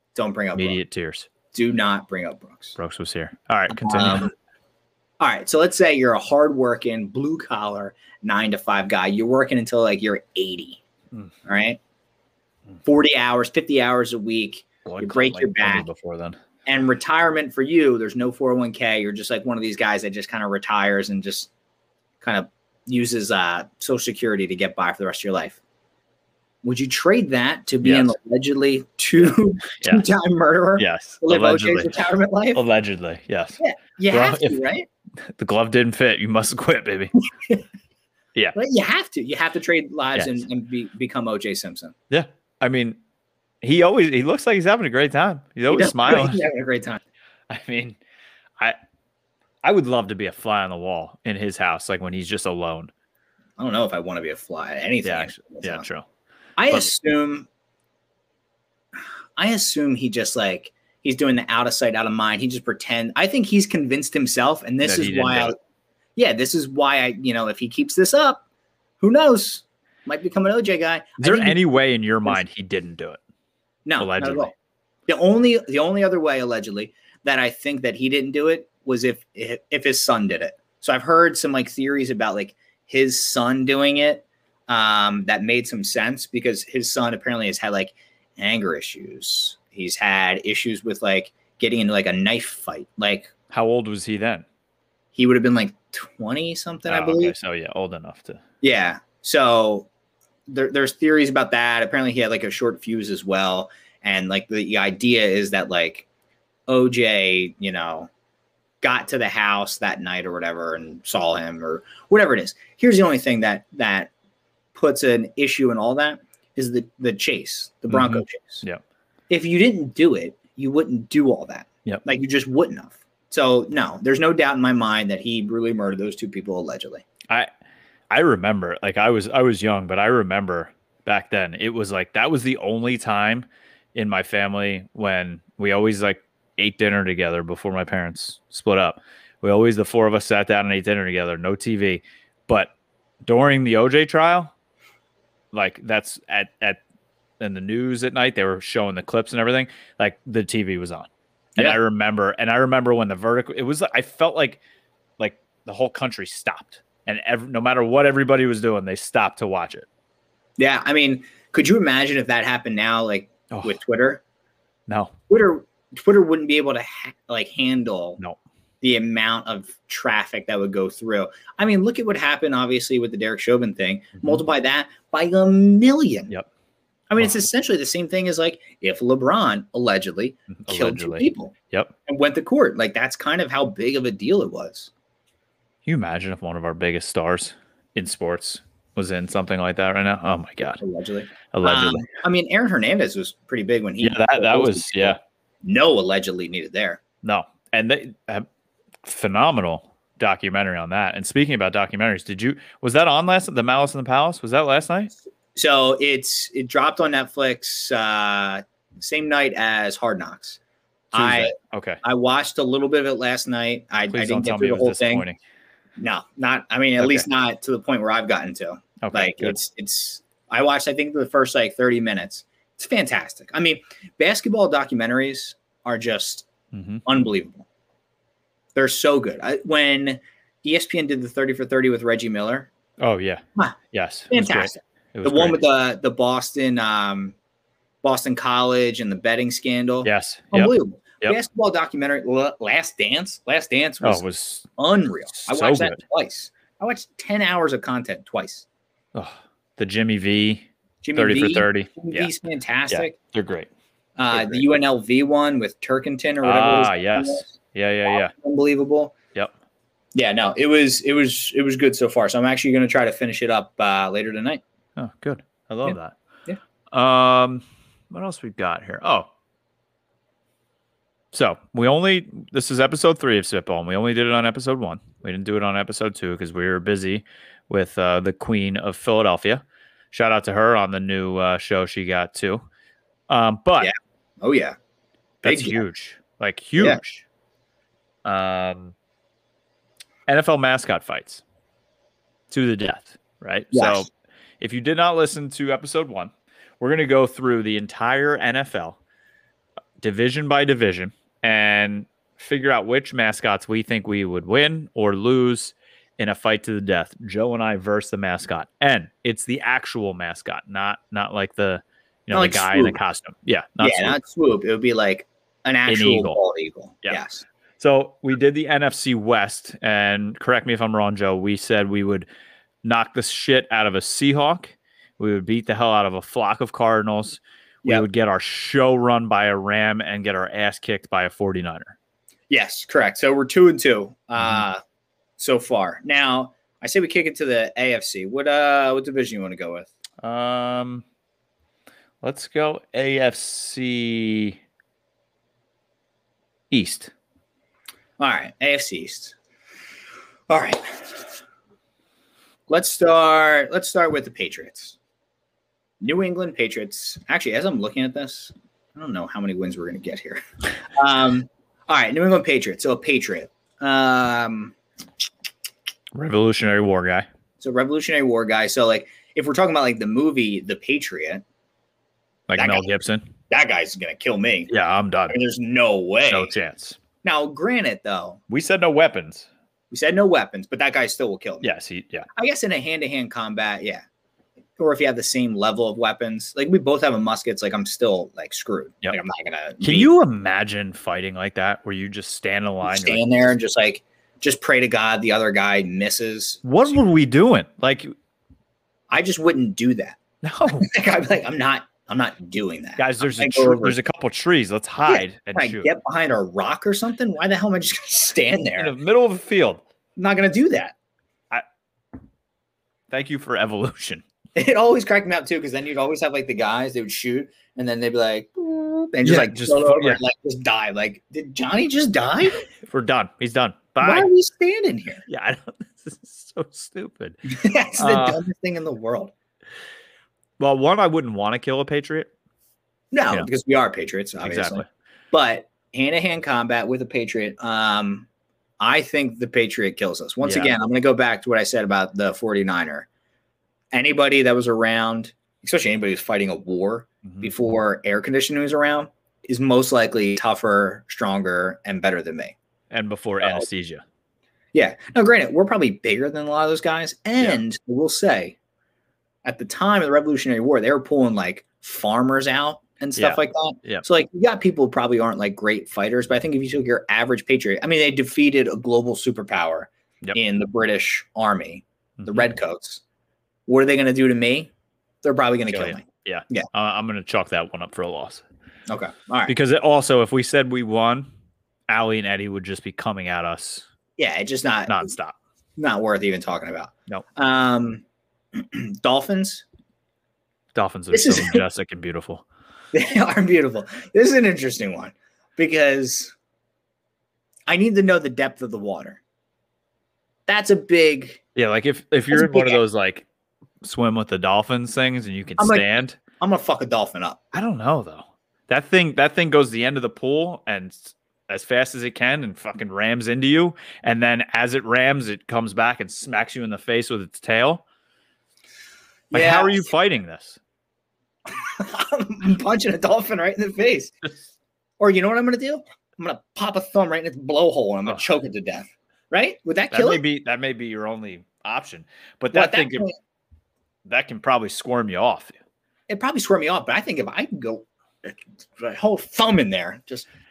don't bring up Brooks. immediate tears. Do not bring up Brooks. Uh-huh. Brooks was here. All right, continue. Um, all right, so let's say you're a hardworking, blue collar, nine to five guy. You're working until like you're 80. Mm. All right. Mm-hmm. 40 hours, 50 hours a week. Well, I You caught break my your penny back. before then. And retirement for you, there's no 401k. You're just like one of these guys that just kind of retires and just kind of uses uh, Social Security to get by for the rest of your life. Would you trade that to being Yes. allegedly two Yeah. two time murderer? Yes, To live OJ's allegedly. retirement life? Allegedly, yes. You Bro, have to, if- right? The glove didn't fit. You must quit, baby. Right? You have to. You have to trade lives Yes. and, and be, become OJ Simpson. Yeah, I mean, he always he looks like he's having a great time. He's always He's smiling. having a great time. I mean, I I would love to be a fly on the wall in his house, like when he's just alone. I don't know if I want to be a fly. Anything. Yeah, actually. Yeah, true. I But- assume. I assume he just like he's doing the out of sight, out of mind. He just pretend. I think he's convinced himself, and this That is he didn't why. do I, it. yeah, this is why I. You know, if he keeps this up, who knows? Might become an OJ guy. I Is there think he- any way in your mind he didn't do it? No, not at Allegedly. all. The only the only other way allegedly that I think that he didn't do it was if if if his son did it. So I've heard some like theories about like his son doing it um, that made some sense because his son apparently has had like anger issues. He's had issues with like getting into like a knife fight. Like How old was he then? he would have been like twenty something, Oh, I okay, believe. So yeah, old enough to. Yeah. So there, there's theories about that. Apparently, he had like a short fuse as well. And like the idea is that like OJ, you know, got to the house that night or whatever and saw him or whatever it is. Here's the only thing that that puts an issue in all that is the the chase, the Bronco chase. Yep. If you didn't do it, you wouldn't do all that. Yep. Like you just wouldn't have. So no, there's no doubt in my mind that he brutally murdered those two people allegedly. I I remember like I was I was young, but I remember back then it was like that was the only time in my family when we always like ate dinner together before my parents split up. We always the four of us sat down and ate dinner together, no TV. But during the OJ trial, like that's at at in the news at night, they were showing the clips and everything. Like the TV was on. And I remember and I remember when the verdict it was I felt like like the whole country stopped and ev- no matter what everybody was doing they stopped to watch it Yeah, I mean, could you imagine if that happened now, like oh with Twitter? no Twitter, Twitter wouldn't be able to ha- like handle No. the amount of traffic that would go through. I mean, look at what happened, obviously, with the Derek Chauvin thing. Multiply that by a million. Mm-hmm. Yep. I mean, it's essentially the same thing as like if LeBron allegedly, killed two Allegedly. people yep Can and went to court. Like that's kind of how big of a deal it was. you imagine if one of our biggest stars in sports was in something like that right now oh my god Allegedly. allegedly Um, I mean, Aaron Hernandez was pretty big when he. yeah that, that was yeah No, allegedly needed there. no and they have phenomenal documentary on that and speaking about documentaries did you was that on last the malice in the palace was that last night So it's it dropped on Netflix uh, same night as Hard Knocks. I Tuesday. okay I watched a little bit of it last night. I, I please didn't don't tell get me through it the was whole thing. disappointing No, not. I mean, at Okay. least not to the point where I've gotten to. okay Like good. it's it's. I watched I think the first like thirty minutes. It's fantastic. I mean, basketball documentaries are just Mhm. unbelievable. They're so good. I, when E ESPN did the thirty for thirty with Reggie Miller, oh yeah Wow. yes it was great. fantastic. It was the one great. with the the Boston um Boston College and the betting scandal. yes yep. Unbelievable. Yep. Basketball documentary La- Last Dance. Last Dance oh was it was unreal. I so watched that good. twice. I watched 10 hours of content twice. Oh, the Jimmy V, Jimmy 30 V, for 30. Jimmy Yeah, V's fantastic. they're great. Uh, the UNLV one with Turkington or whatever. his Ah, name yes. was. Yeah, yeah, yeah. Unbelievable. Yep. Yeah, no, it was it was it was good so far. So I'm actually going to try to finish it up uh, later tonight. Oh, good. I love Yeah. that. Yeah. Um, what else we've got here? Oh. So we only this is episode three of Spitball, and we only did it on episode one. We didn't do it on episode two because we were busy with uh, the Queen of Philadelphia. Shout out to her on the new uh, show she got too. Um, but Yeah. Oh yeah, That's Big deal. huge. Like Yeah. huge. Um NFL mascot fights to the death, right? Yes. So if you did not listen to episode 1, we're going to go uh, through the entire NFL division by division and figure out which mascots we think we would win or lose in a fight to the death. Joe and I versus the mascot, and it's the actual mascot, not not like the you know Not the like guy in Swoop. the costume. Yeah, yeah, not Swoop. not swoop. It would be like an actual eagle. bald eagle. Yeah. Yes. So we did the NFC West, and correct me if I'm wrong, Joe. We said we would knock the shit out of a Seahawk. We would beat the hell out of a flock of Cardinals. We Yep. would get our show run by a Ram and get our ass kicked by a 49er. Yes, correct. So we're two and 2 Mm-hmm. uh, so far. Now I say we kick it to the AFC. What uh, what division you want to go with? Um, let's go AFC East. All right, AFC East. All right. Let's start let's start with the Patriots. New England Patriots. Actually, as I'm looking at this, I don't know how many wins we're going to get here. Um all right, New England Patriots. So a Patriot. Um Revolutionary War guy. so Revolutionary War guy. So like if we're talking about like the movie The Patriot, Like That Mel guy. Gibson. that guy's going to kill me. Yeah, I'm done. I mean, there's no way. No chance. Now, granted though, We said no weapons. we said no weapons, but that guy still will kill me. Yes, he, yeah. I guess in a hand to hand combat, yeah. Or if you have the same level of weapons, like we both have a muskets, like I'm still like screwed. Yep. Like I'm not gonna. Can be- you imagine fighting like that where you just stand in line? you're stand like, there and just like just pray to God the other guy misses? what were we doing? Like, I just wouldn't do that. no, Like I'm like I'm not I'm not doing that. guys, there's I a go tr- over- there's a couple trees. Let's hide and Can I shoot get behind a rock or something. Why the hell am I just gonna stand in there? the I'm middle of a field. not gonna do that. Thank you for evolution. It always cracked me up too because then you'd always have like the guys they would shoot and then they'd be like boop, and just Yeah, like just just over fu- yeah. and, like just die. Like did Johnny just die? We're done. He's done. Why Bye. are we standing here? Yeah, I don't, this is so stupid. That's the Uh, dumbest thing in the world. Well, one, I wouldn't want to kill a patriot. No, yeah. because we are Patriots, obviously. Exactly. But hand to hand combat with a Patriot, um, I think the Patriot kills us. Once Yeah. again, I'm going to go back to what I said about the 49er. Anybody that was around, especially anybody who's fighting a war Mhm. before air conditioning was around, is most likely tougher, stronger, and better than me. And before Oh. anesthesia. Yeah. Now, granted, we're probably bigger than a lot of those guys. And we'll say at the time of the Revolutionary War, they were pulling like farmers out and stuff Yeah. like that. Yeah. So, like, you got people who probably aren't like great fighters. But I think if you took your average patriot, I mean, they defeated a global superpower Yep. in the British army, the Mhm. Redcoats. What are they going to do to me? They're probably going to Kill kill you. me. Uh, I'm going to chalk that one up for a loss. Okay. All right. Because it also, if we said we won, Allie and Eddie would just be coming at us yeah. It's just not, not, nonstop. worth even talking about. Nope. Um, Dolphins. Dolphins are This so is- majestic and beautiful. They are beautiful. This is an interesting one because I need to know the depth of the water. That's a big. Yeah, like if if you're a in one of big ass. those like swim with the dolphins things and you can I'm like- stand, I'm gonna fuck a dolphin up. I don't know though. That thing that thing goes to the end of the pool and s- as fast as it can and fucking rams into you, and then as it rams, it comes back and smacks you in the face with its tail. Like, how are you fighting this? I'm punching a dolphin right in the face. Or you know what I'm gonna do? I'm gonna pop a thumb right in its blowhole and I'm gonna Oh. choke it to death. Right? Would that, That kill may it? be that may be your only option, but Well, that at that thing can, point, that can probably squirm you off. it probably swear me off, but I think if I can go my whole thumb in there, just